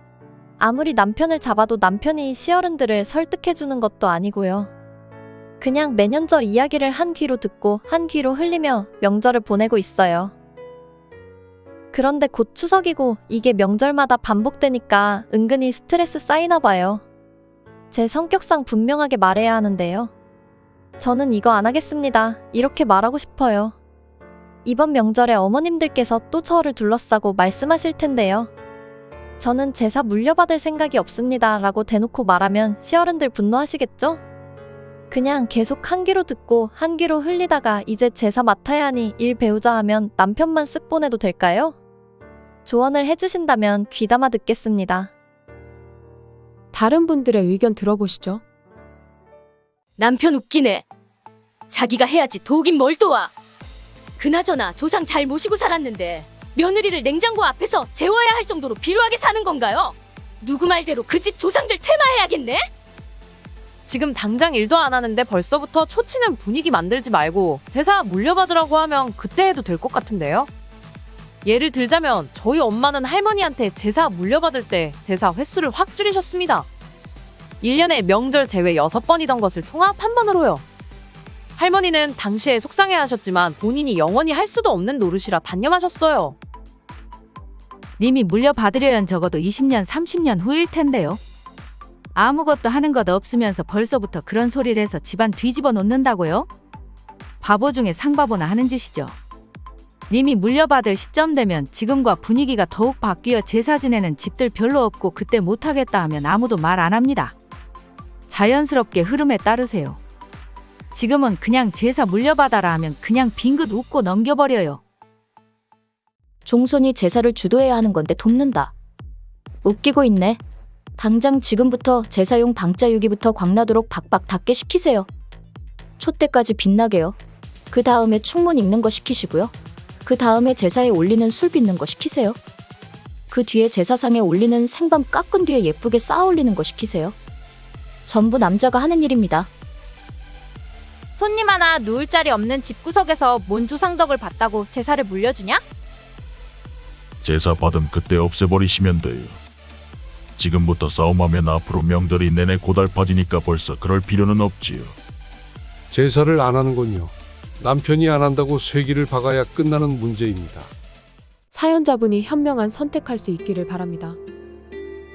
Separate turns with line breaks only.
아무리 남편을 잡아도 남편이 시어른들을 설득해주는 것도 아니고요. 그냥 매년 저 이야기를 한 귀로 듣고 한 귀로 흘리며 명절을 보내고 있어요. 그런데 곧 추석이고 이게 명절마다 반복되니까 은근히 스트레스 쌓이나 봐요. 제 성격상 분명하게 말해야 하는데요. 저는 이거 안 하겠습니다. 이렇게 말하고 싶어요. 이번 명절에 어머님들께서 또 저를 둘러싸고 말씀하실 텐데요. 저는 제사 물려받을 생각이 없습니다. 라고 대놓고 말하면 시어른들 분노하시겠죠? 그냥 계속 한 귀로 듣고 한 귀로 흘리다가 이제 제사 맡아야 하니 일 배우자 하면 남편만 쓱 보내도 될까요? 조언을 해주신다면 귀담아 듣겠습니다.
다른 분들의 의견 들어보시죠.
남편 웃기네. 자기가 해야지 독인 뭘 도와. 그나저나 조상 잘 모시고 살았는데 며느리를 냉장고 앞에서 재워야 할 정도로 비루하게 사는 건가요? 누구 말대로 그 집 조상들 퇴마해야겠네?
지금 당장 일도 안 하는데 벌써부터 초치는 분위기 만들지 말고 제사 물려받으라고 하면 그때 해도 될 것 같은데요? 예를 들자면 저희 엄마는 할머니한테 제사 물려받을 때 제사 횟수를 확 줄이셨습니다. 1년에 명절 제외 6번이던 것을 통합 한 번으로요. 할머니는 당시에 속상해 하셨지만 본인이 영원히 할 수도 없는 노릇이라 단념하셨어요.
님이 물려받으려면 적어도 20년, 30년 후일 텐데요. 아무것도 하는 것 없으면서 벌써부터 그런 소리를 해서 집안 뒤집어 놓는다고요? 바보 중에 상바보나 하는 짓이죠. 님이 물려받을 시점 되면 지금과 분위기가 더욱 바뀌어 제사 지내는 집들 별로 없고 그때 못하겠다 하면 아무도 말 안 합니다. 자연스럽게 흐름에 따르세요. 지금은 그냥 제사 물려받아라 하면 그냥 빙긋 웃고 넘겨버려요.
종손이 제사를 주도해야 하는 건데 돕는다. 웃기고 있네. 당장 지금부터 제사용 방자 유기부터 광나도록 박박 닦게 시키세요. 촛대까지 빛나게요. 그 다음에 충문 읽는 거 시키시고요. 그 다음에 제사에 올리는 술 빚는 거 시키세요. 그 뒤에 제사상에 올리는 생밤 깎은 뒤에 예쁘게 쌓아 올리는 거 시키세요. 전부 남자가 하는 일입니다.
손님 하나 누울 자리 없는 집구석에서 뭔 조상덕을 봤다고 제사를 물려주냐?
제사 받음 그때 없애버리시면 돼요. 지금부터 싸움하면 앞으로 명절이 내내 고달파지니까 벌써 그럴 필요는 없지요.
제사를 안 하는군요. 남편이 안 한다고 쇠기를 박아야 끝나는 문제입니다.
사연자분이 현명한 선택할 수 있기를 바랍니다.